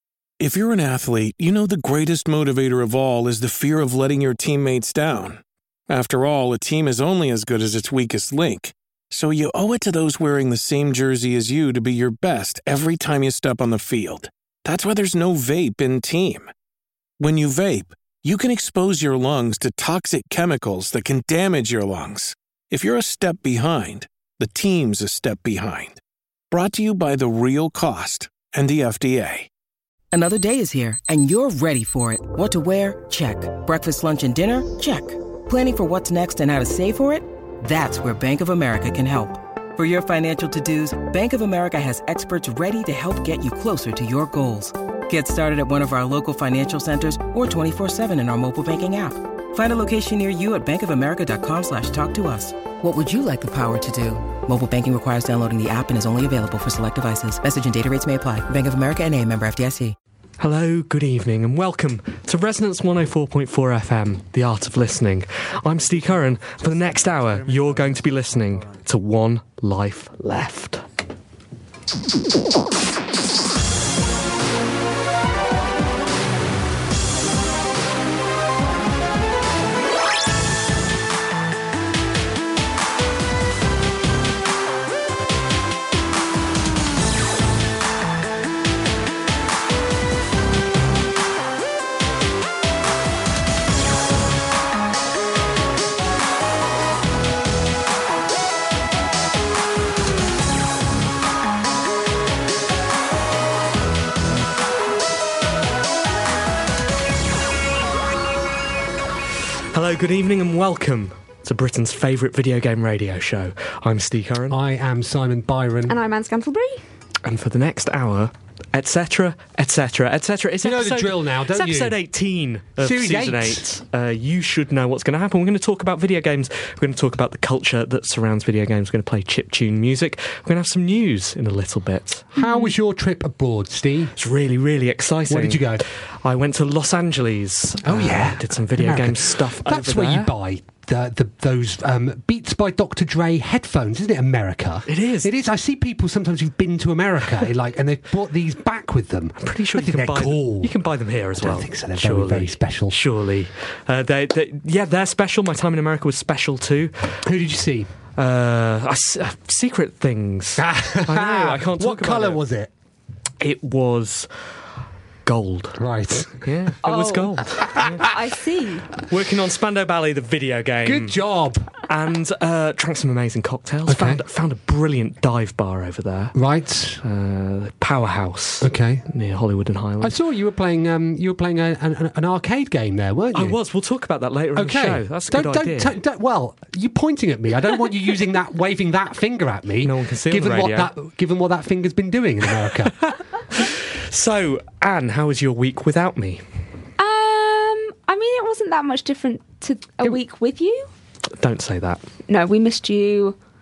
If you're an athlete, you know the greatest motivator of all is the fear of letting your teammates down. After all, a team is only as good as its weakest link, so you owe it to those wearing the same jersey as you to be your best every time you step on the field. That's why there's no vape in team. When you vape, you can expose your lungs to toxic chemicals that can damage your lungs. If you're a step behind, the team's a step behind. Brought to you by The Real Cost and the FDA. Another day is here, and you're ready for it. What to wear? Check. Breakfast, lunch, and dinner? Check. Planning for what's next and how to save for it? That's where Bank of America can help. For your financial to-dos, Bank of America has experts ready to help get you closer to your goals. Get started at one of our local financial centers or 24-7 in our mobile banking app. Find a location near you at bankofamerica.com slash talk to us. What would you like the power to do? Mobile banking requires downloading the app and is only available for select devices. Message and data rates may apply. Bank of America and a member FDIC. Hello, good evening, and welcome to Resonance 104.4 FM, The Art of Listening. I'm Steve Curran. For the next hour, you're going to be listening to One Life Left. Hello, good evening, and welcome to Britain's favourite video game radio show. I'm Steve Curran, I am Simon Byron. And I'm Anne Scantlebury. and for the next hour, etc., etc., etc. It's You know the episode- drill now, It's don't you? episode 18 of Series season eight. 8. Uh, you should know what's going to happen. We're going to talk about video games. We're going to talk about the culture that surrounds video games. We're going to play chiptune music. We're going to have some news in a little bit. How was your trip abroad, Steve? It's really, really exciting. Where did you go? I went to Los Angeles. Oh Uh, yeah, did some video America. game stuff. That's over where you there. buy the, the those um, Beats by Dr. Dre headphones, isn't it? America. It is. It is. I see people sometimes who've been to America, like, and they've brought these back with them. I'm Pretty sure I you can think they're buy cool. them. You can buy them here as I don't well. think so. They're very, very special. Surely, uh, they, they, yeah, they're special. My time in America was special too. Who did you see? Uh, I s- uh, secret things. I know. I can't talk What about colour it. was it? It was gold. Right. Yeah, it was Oh. gold. I see. Working on Spando Ballet, the video game. Good job. And uh, drank some amazing cocktails. Okay. Found, found a brilliant dive bar over there. Right. Uh, powerhouse. Okay. Near Hollywood and I Highland. saw you were playing. Um, you were playing a, an, an arcade game there, weren't I you? was. We'll talk about that later in Okay. the show. That's a don't, good don't, idea. don't- don't- well, you're pointing at me. I don't want you using that, waving that finger at me. No one can see on the given radio. what that, given what that finger's been doing in America. so, Anne, how was your week without me? Um, I mean, it wasn't that much different to a week with you. Don't say that. No, we missed you